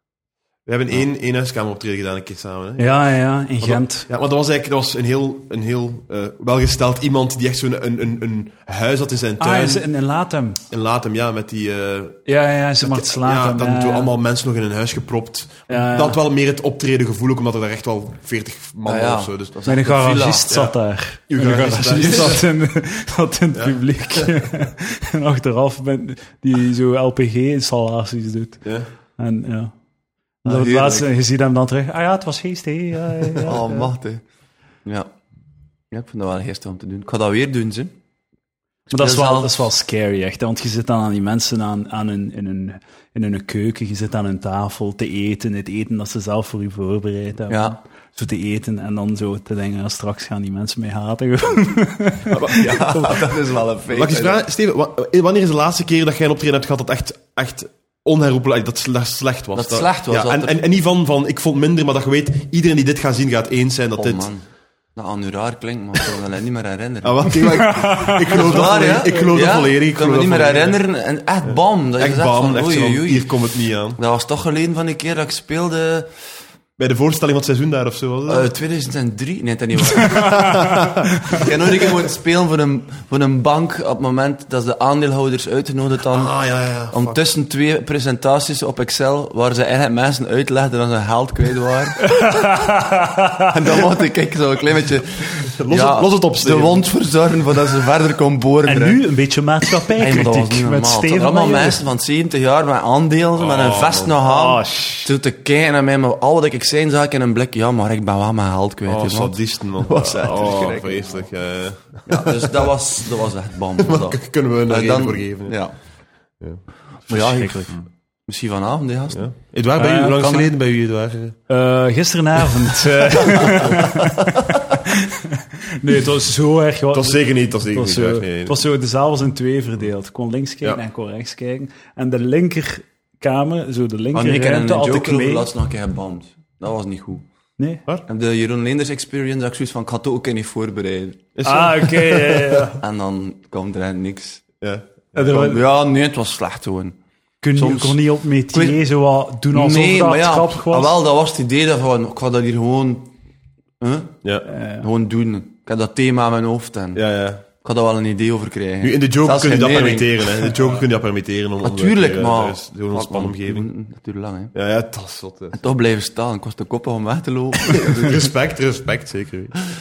We hebben één, één huiskamer optreden gedaan een keer samen. Hè? Ja, ja, in Maar Gent. dat- Ja, maar dat was eigenlijk dat was een heel, een heel eh, welgesteld iemand die echt zo'n een, een, een huis had in zijn Ah, tuin. is in, in Latem. En laat hem, ja, met die... eh, Ja, ja, ze mag ja, slapen. dan toen allemaal mensen nog in hun huis gepropt. Ja, ja. Dat had wel meer het optreden gevoel, ook omdat er daar echt wel 40 man Ah, was ja. of zo. Dus dat Mijn echt een garagist villa. zat daar. Uw Mijn garagist garagist zat- zat in, zat in het publiek. en achteraf ben, die zo LPG-installaties doet. Ja. En ja. Ah, dat was het heerlijk. laatste, en je ziet hem dan terug. Ah ja, het was geest, hè. Ja, ja, ja. Oh, machtig. Ja. ja, ik vind dat wel een geest om te doen. Ik ga dat weer doen, ze. Maar dat is, wel, Zelf- dat is wel scary, echt. hè, Want je zit dan aan die mensen aan, aan hun, in, hun, in hun keuken, je zit aan hun tafel te eten, het eten dat ze zelf voor u voorbereid hebben. Ja. Zo te eten en dan zo te denken, ja, straks gaan die mensen mij haten. dat is wel een feest. Mag ik eens vragen, Steven, wa- eh, wanneer is de laatste keer dat jij een optreden hebt gehad dat echt, echt onherroepelijk, dat sle- slecht was? Dat slecht was, Ja, dat en, er- en, en niet van, van, ik vond minder, maar dat je weet, iedereen die dit gaat zien gaat eens zijn dat Oh, dit... man. Dat aan uw raar klinkt, maar ik kan me dat niet meer herinneren. Ah, wat? Ik, ik geloof dat Waar, ja? volledig. Ik geloof Ja, dat volledig. Ik kan me geloof niet dat meer volledig. herinneren. En echt bam. Dat je Echt zegt bam, van, echt oei, zo, oei, oei. hier komt het niet aan. Dat was toch geleden van die keer dat ik speelde... Bij de voorstelling van het seizoen daar of zo was dat? eh 2003? Nee, dat niet waar. ik heb nooit een keer moeten spelen voor een, voor een bank op het moment dat ze de aandeelhouders uitgenodigd hadden. ah, ja, ja. Om tussen twee presentaties op Excel, waar ze eigenlijk mensen uitlegden dat ze hun geld kwijt waren. en dan mocht ik ik zo een klein beetje... Los, het, los het op, De Steven. wond verzorgen, voordat ze verder kon boren. En nu een beetje maatschappijkritiek met Steven. allemaal Meijer. mensen van 70 jaar met aandelen, met Oh, een vest nog Ah, aan. sh- Toen te kijken naar mij, maar al wat ik zei, zag ik in een blik, ja, maar ik ben wel mijn geld kwijt. Oh, hè, man. sadisten, man. Was echt oh, verschrikkelijk. vreselijk. eh. ja, dus dat was, dat was echt bam. Dat. K- Kunnen we een En reden dan- voor geven. Ja. Ja. Maar ja, ik- Verschrikkelijk. misschien vanavond, hè, gasten. Ja. Edouard, bij Eh, u, hoe lang is kan- het geleden bij u, Edouard? Eh, gisterenavond. eh. nee, het was zo erg. Dat was zeker niet, dat was Het zeker was, niet. zo, Edouard, nee, nee. het was zo, de zaal was in twee verdeeld. Ik kon links kijken Ja. en ik kon rechts kijken. En de linkerkamer, zo de Maar nee, ik heb linkerruimte, een had ik joker mee. laatst nog een keer geband. Dat was niet goed. Nee? En de Jeroen Leenders experience, dat ik zoiets van, ik ga het ook niet voorbereiden. Is zo? Ah, oké, ja, ja, ja. En dan kwam er eigenlijk niks. Ja. Nou, En er Kwam- was- ja, nee, het was slecht gewoon. Kun je soms- kon niet op Ik metier zo wat doen alsof nee, dat maar ja, grappig was? ah, wel, dat was het idee dat van, ik ga dat hier gewoon, hè, Ja. gewoon doen. Ik heb dat thema in mijn hoofd en Ja, ja. ik ga daar wel een idee over krijgen. Nu, in de Joker Zelfs kun je geen dat nering. permitteren. Hè. In de Joker kun je dat permitteren. Om, Natuurlijk, om- maar... dat is Zo'n ontspanomgeving. Dat duurt lang, hè. Ja, ja, dat is zot, hè. En toch blijven staan. Ik was te koppen om weg te lopen. Respect, respect, zeker.